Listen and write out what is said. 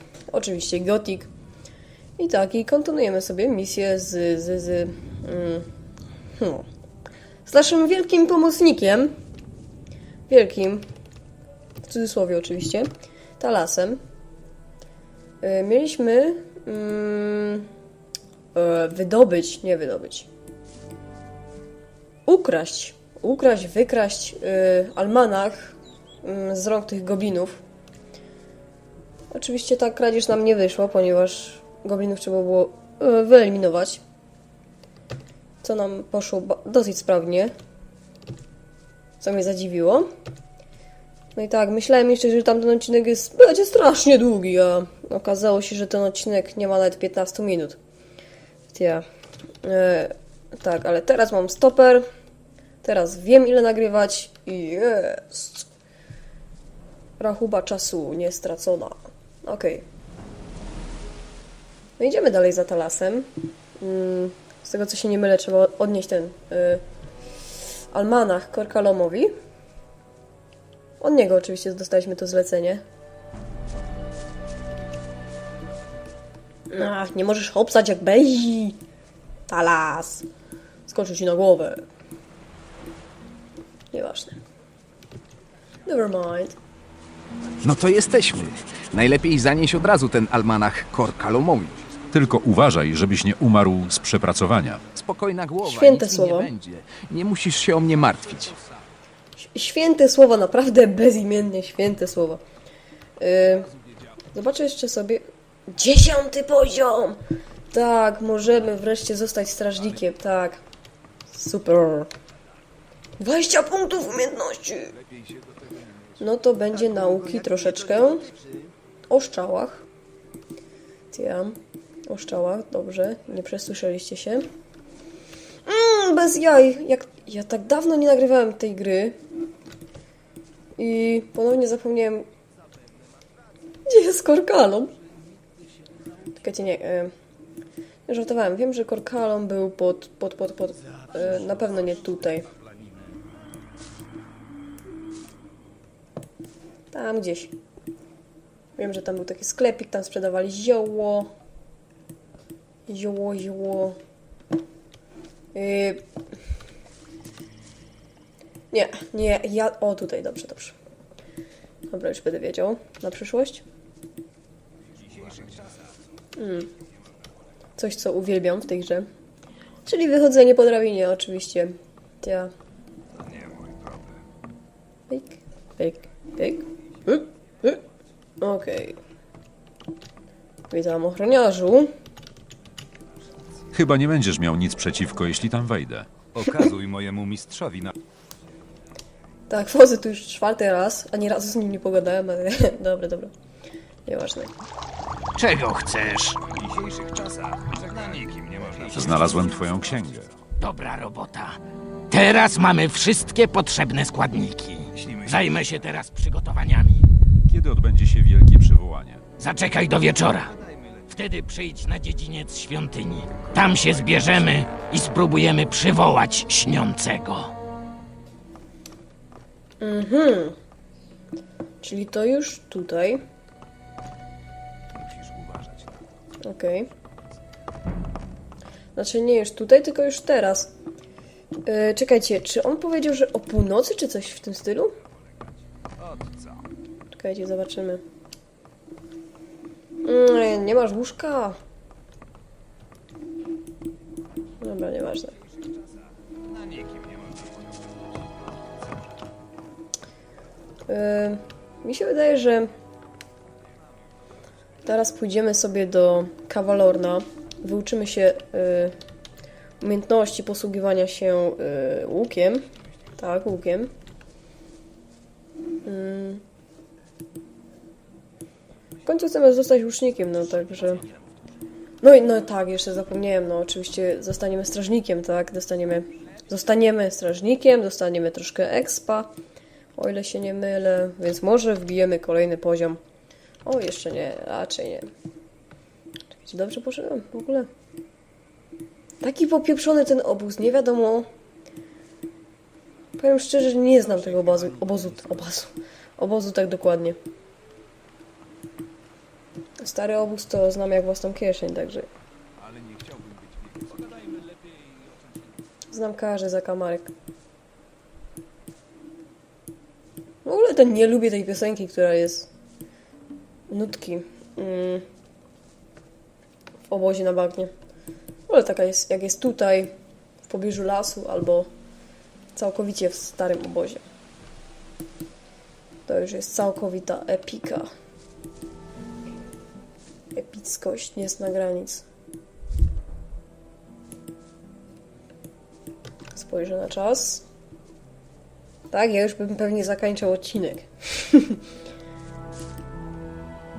Oczywiście Gothic. I tak, i kontynuujemy sobie misję z. z. z. mm, no, z naszym wielkim pomocnikiem. Wielkim. W cudzysłowie oczywiście. Talasem. Yy, mieliśmy. mm, e, wydobyć, nie wydobyć ukraść, ukraść, wykraść y, almanach y, z rąk tych goblinów. Oczywiście ta kradzież nam nie wyszła, ponieważ goblinów trzeba było y, wyeliminować. Co nam poszło dosyć sprawnie. Co mnie zadziwiło. No i tak, myślałem jeszcze, że tamten odcinek jest, będzie strasznie długi, a okazało się, że ten odcinek nie ma nawet 15 minut. Ja. E, tak, ale teraz mam stoper. Teraz wiem ile nagrywać i jest. Rachuba czasu nie stracona. Okej. No idziemy dalej za Talasem. Mm, Z tego co się nie mylę, trzeba odnieść ten y, almanach Korkalomowi. Od niego oczywiście dostaliśmy to zlecenie. Ach, nie możesz hopsać jak Bezi. Talas. Skoczył ci na głowę. Nieważne. Never mind. No to jesteśmy. Najlepiej zanieść od razu ten almanach Korkalomowi. Tylko uważaj, żebyś nie umarł z przepracowania. Spokojna głowa, Święte nic mi słowo. nie będzie. Nie musisz się o mnie martwić. Święte słowa, naprawdę bezimiennie święte słowa. Yy, zobaczę jeszcze sobie. Dziesiąty poziom! Tak, możemy wreszcie zostać strażnikiem, tak. Super. 20 punktów umiejętności! No to będzie nauki troszeczkę o szczałach. Tiam. O szczałach, dobrze, nie przesłyszeliście się. Mm, bez jaj! Jak, ja tak dawno nie nagrywałem tej gry. I ponownie zapomniałem. Gdzie jest Korkalon? Czekajcie, nie. E, żartowałem. Wiem, że Korkalon był pod. pod, pod, pod. E, na pewno nie tutaj. Tam gdzieś. Wiem, że tam był taki sklepik, tam sprzedawali zioło. Zioło, zioło. Yy, nie, nie, ja... O, tutaj, dobrze, dobrze. Dobra, już będę wiedział na przyszłość. Mm. Coś, co uwielbiam w tej grze. Czyli wychodzenie po drabinie, oczywiście. Ja. Pyk, pyk, pyk. Okej. Witam, ochroniarzu. Chyba nie będziesz miał nic przeciwko, jeśli tam wejdę. Okazuj mojemu mistrzowi na... Tak, wchodzę tu już czwarty raz, ani razu z nim nie pogadałem, ale dobra, dobra. Nieważne. Czego chcesz? W dzisiejszych czasach na nikim nie można... Znalazłem twoją księgę. Dobra robota. Teraz mamy wszystkie potrzebne składniki. Zajmę się teraz przygotowaniami. Kiedy odbędzie się wielkie przywołanie? Zaczekaj do wieczora. Wtedy przyjdź na dziedziniec świątyni. Tam się zbierzemy i spróbujemy przywołać śniącego. Czyli to już tutaj. Musisz uważać. Okej. Znaczy nie już tutaj, tylko już teraz. Yy, czekajcie, czy on powiedział, że o północy, czy coś w tym stylu? Czekajcie, zobaczymy. Mm, nie masz łóżka? Dobra, nieważne. Yy, mi się wydaje, że teraz pójdziemy sobie do Kawalorna, wyuczymy się yy, umiejętności posługiwania się yy, łukiem. Tak, łukiem. Yy. W końcu chcemy zostać łucznikiem, no także... No i no tak, jeszcze zapomniałem, no oczywiście zostaniemy strażnikiem, tak? Dostaniemy, zostaniemy strażnikiem, dostaniemy troszkę expa, o ile się nie mylę, więc może wbijemy kolejny poziom. O, jeszcze nie, raczej nie. Czekajcie, dobrze poszedłem w ogóle? Taki popieprzony ten obóz, nie wiadomo Powiem szczerze, że nie znam tego obozu, obozu, obozu, obozu tak dokładnie. Stary obóz to znam jak własną kieszeń, także... Znam każdy zakamarek. W ogóle to nie lubię tej piosenki, która jest... Nutki. Mm. W obozie na bagnie. Ale taka jest, jak jest tutaj, w pobliżu lasu, albo całkowicie w starym obozie. To już jest całkowita epika. Epickość nie zna granic. Spojrzę na czas. Tak, ja już bym pewnie zakończył odcinek.